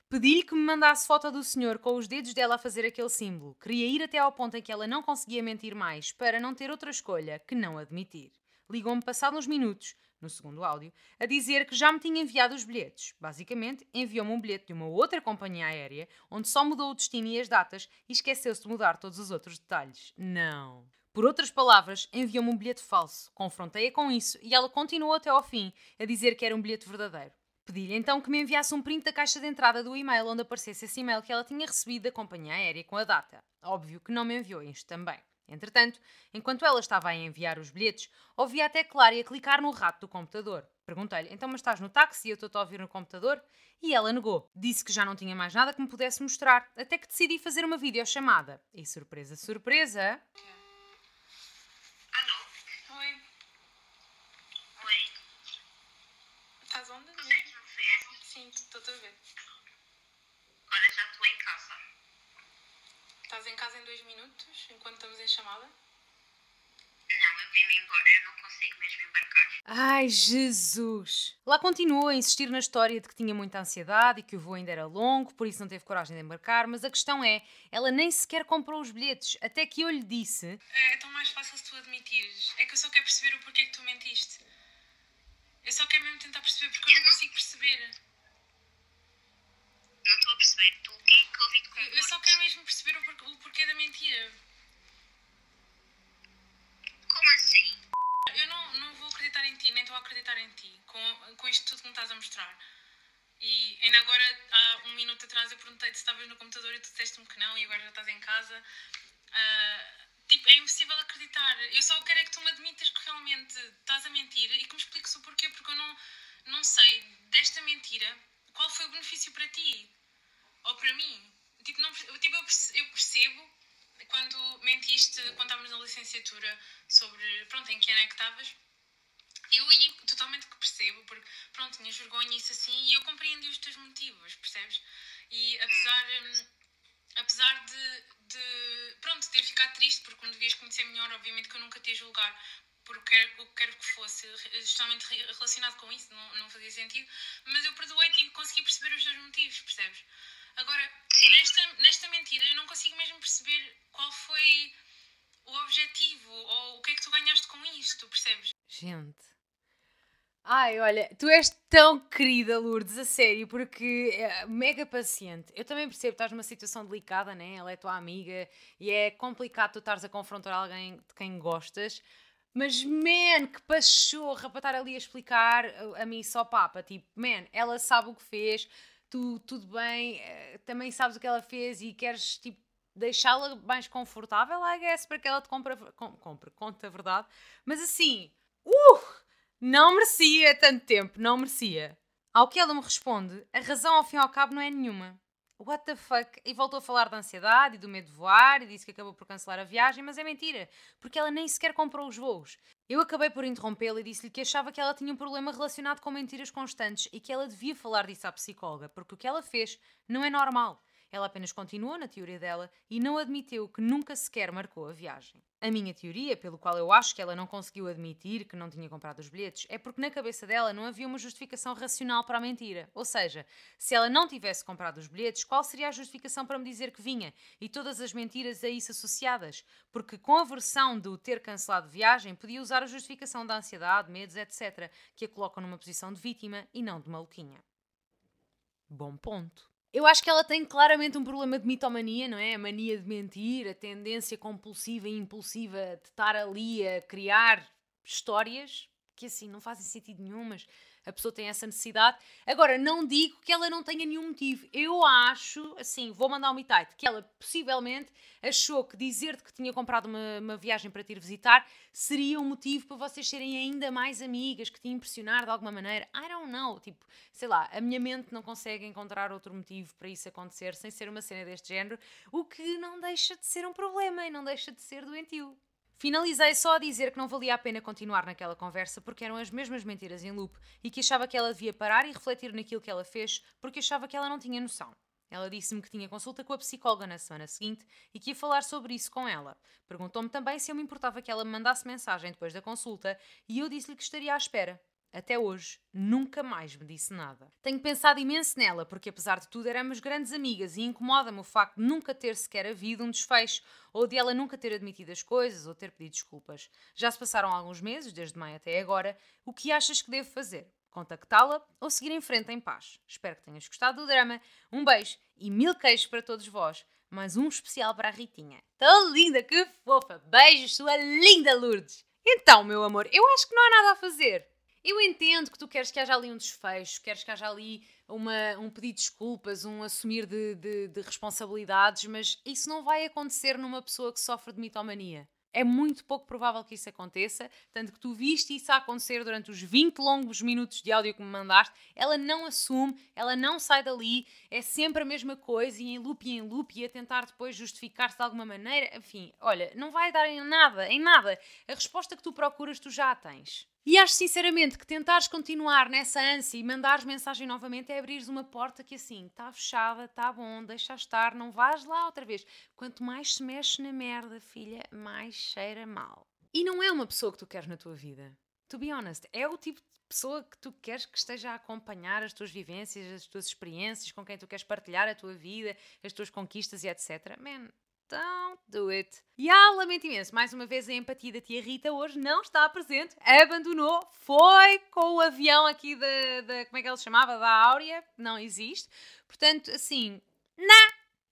Pedi-lhe que me mandasse foto do senhor com os dedos dela a fazer aquele símbolo. Queria ir até ao ponto em que ela não conseguia mentir mais, para não ter outra escolha que não admitir. Ligou-me passado uns minutos, no segundo áudio, a dizer que já me tinha enviado os bilhetes. Basicamente, enviou-me um bilhete de uma outra companhia aérea, onde só mudou o destino e as datas e esqueceu-se de mudar todos os outros detalhes. Não. Por outras palavras, enviou-me um bilhete falso. Confrontei-a com isso e ela continuou até ao fim, a dizer que era um bilhete verdadeiro. Pedi-lhe então que me enviasse um print da caixa de entrada do e-mail onde aparecesse esse e-mail que ela tinha recebido da companhia aérea com a data. Óbvio que não me enviou isto também. Entretanto, enquanto ela estava a enviar os bilhetes, ouvi até Clária clicar no rato do computador. Perguntei-lhe, então mas estás no táxi e eu estou a ouvir no computador? E ela negou. Disse que já não tinha mais nada que me pudesse mostrar, até que decidi fazer uma videochamada. E surpresa, surpresa, Alô? Oi, Oi. estás onde? Sim, estou-te a ver. Agora já estou em casa. Estás em casa em dois minutos, enquanto estamos em chamada? Não, eu vim-me embora, eu não consigo mesmo embarcar. Ai, Jesus! Lá continuou a insistir na história de que tinha muita ansiedade e que o voo ainda era longo, por isso não teve coragem de embarcar, mas a questão é, ela nem sequer comprou os bilhetes, até que eu lhe disse É tão mais fácil se tu admitires. É que eu só quero perceber o porquê que tu mentiste. Eu só quero mesmo tentar perceber porque eu não consigo perceber. Não estou a perceber. Tu, de Eu só quero mesmo perceber o porquê, o porquê da mentira. Como assim? Eu não, não vou acreditar em ti, nem estou a acreditar em ti, com, com isto tudo que me estás a mostrar. E ainda agora, há um minuto atrás, eu perguntei-te se estavas no computador e tu disseste-me que não, e agora já estás em casa. Ah, tipo, é impossível acreditar. Eu só quero é que tu me admitas que realmente estás a mentir e que me expliques o porquê, porque eu não, não sei desta mentira qual foi o benefício para ti ou para mim. Tipo, não, tipo eu, perce- eu percebo quando mentiste, quando estávamos na licenciatura, sobre pronto, em que ano é que estavas. Eu aí totalmente que percebo, porque pronto, tinhas vergonha isso assim, e eu compreendi os teus motivos, percebes? E apesar, hum, apesar de, de pronto, ter ficado triste, porque me devias conhecer melhor, obviamente que eu nunca te ia julgar por quer, o que quer que fosse, justamente re- relacionado com isso, não, não fazia sentido, mas eu perdoei-te e consegui perceber os teus motivos, percebes? Agora, nesta, nesta mentira, eu não consigo mesmo perceber qual foi o objetivo ou o que é que tu ganhaste com isto, percebes? Gente. Ai, olha, tu és tão querida, Lourdes, a sério, porque é mega paciente. Eu também percebo que estás numa situação delicada, né? Ela é tua amiga e é complicado tu estares a confrontar alguém de quem gostas. Mas, man, que pachorra para estar ali a explicar a, a mim só papa. Tipo, man, ela sabe o que fez, tu, tudo bem, eh, também sabes o que ela fez e queres, tipo, deixá-la mais confortável, I guess, para que ela te compre, com- compre, conte a verdade. Mas assim, uh! Não merecia tanto tempo, não merecia. Ao que ela me responde, a razão ao fim e ao cabo não é nenhuma. What the fuck? E voltou a falar da ansiedade e do medo de voar e disse que acabou por cancelar a viagem, mas é mentira, porque ela nem sequer comprou os voos. Eu acabei por interrompê-la e disse-lhe que achava que ela tinha um problema relacionado com mentiras constantes e que ela devia falar disso à psicóloga, porque o que ela fez não é normal. Ela apenas continuou na teoria dela e não admitiu que nunca sequer marcou a viagem. A minha teoria, pelo qual eu acho que ela não conseguiu admitir que não tinha comprado os bilhetes, é porque na cabeça dela não havia uma justificação racional para a mentira. Ou seja, se ela não tivesse comprado os bilhetes, qual seria a justificação para me dizer que vinha? E todas as mentiras a isso associadas? Porque com a versão do ter cancelado viagem, podia usar a justificação da ansiedade, medos, etc., que a colocam numa posição de vítima e não de maluquinha. Bom ponto. Eu acho que ela tem claramente um problema de mitomania, não é? A mania de mentir, a tendência compulsiva e impulsiva de estar ali a criar histórias que assim não fazem sentido nenhum, mas a pessoa tem essa necessidade. Agora, não digo que ela não tenha nenhum motivo. Eu acho, assim, vou mandar um mitite, que ela possivelmente achou que dizer-te que tinha comprado uma, uma, viagem para te ir visitar seria um motivo para vocês serem ainda mais amigas, que te impressionar de alguma maneira. I don't know. Tipo, sei lá, a minha mente não consegue encontrar outro motivo para isso acontecer sem ser uma cena deste género, o que não deixa de ser um problema e não deixa de ser doentio. Finalizei só a dizer que não valia a pena continuar naquela conversa porque eram as mesmas mentiras em loop e que achava que ela devia parar e refletir naquilo que ela fez porque achava que ela não tinha noção. Ela disse-me que tinha consulta com a psicóloga na semana seguinte e que ia falar sobre isso com ela. Perguntou-me também se eu me importava que ela me mandasse mensagem depois da consulta e eu disse-lhe que estaria à espera. Até hoje, nunca mais me disse nada. Tenho pensado imenso nela, porque apesar de tudo éramos grandes amigas e incomoda-me o facto de nunca ter sequer havido um desfecho, ou de ela nunca ter admitido as coisas ou ter pedido desculpas. Já se passaram alguns meses, desde maio até agora. O que achas que devo fazer? Contactá-la ou seguir em frente em paz? Espero que tenhas gostado do drama. Um beijo e mil queijos para todos vós. Mais um especial para a Ritinha. Tão linda, que fofa! Beijos, sua linda Lourdes! Então, meu amor, eu acho que não há nada a fazer. Eu entendo que tu queres que haja ali um desfecho, queres que haja ali uma, um pedido de desculpas, um assumir de, de, de responsabilidades, mas isso não vai acontecer numa pessoa que sofre de mitomania. É muito pouco provável que isso aconteça, tanto que tu viste isso acontecer durante os 20 longos minutos de áudio que me mandaste. Ela não assume, ela não sai dali, é sempre a mesma coisa, e em loop e em loop, e a tentar depois justificar-se de alguma maneira. Enfim, olha, não vai dar em nada, em nada. A resposta que tu procuras, tu já a tens. E acho sinceramente que tentares continuar nessa ânsia e mandares mensagem novamente é abrires uma porta que assim, está fechada, está bom, deixa estar, não vais lá outra vez. Quanto mais se mexe na merda, filha, mais cheira mal. E não é uma pessoa que tu queres na tua vida. To be honest, é o tipo de pessoa que tu queres que esteja a acompanhar as tuas vivências, as tuas experiências, com quem tu queres partilhar a tua vida, as tuas conquistas e etc. Man, Don't do it. E ah, lamento imenso, mais uma vez a empatia da tia Rita hoje não está presente, abandonou, foi com o avião aqui da, da como é que ela se chamava? Da Áurea, não existe. Portanto, assim, não.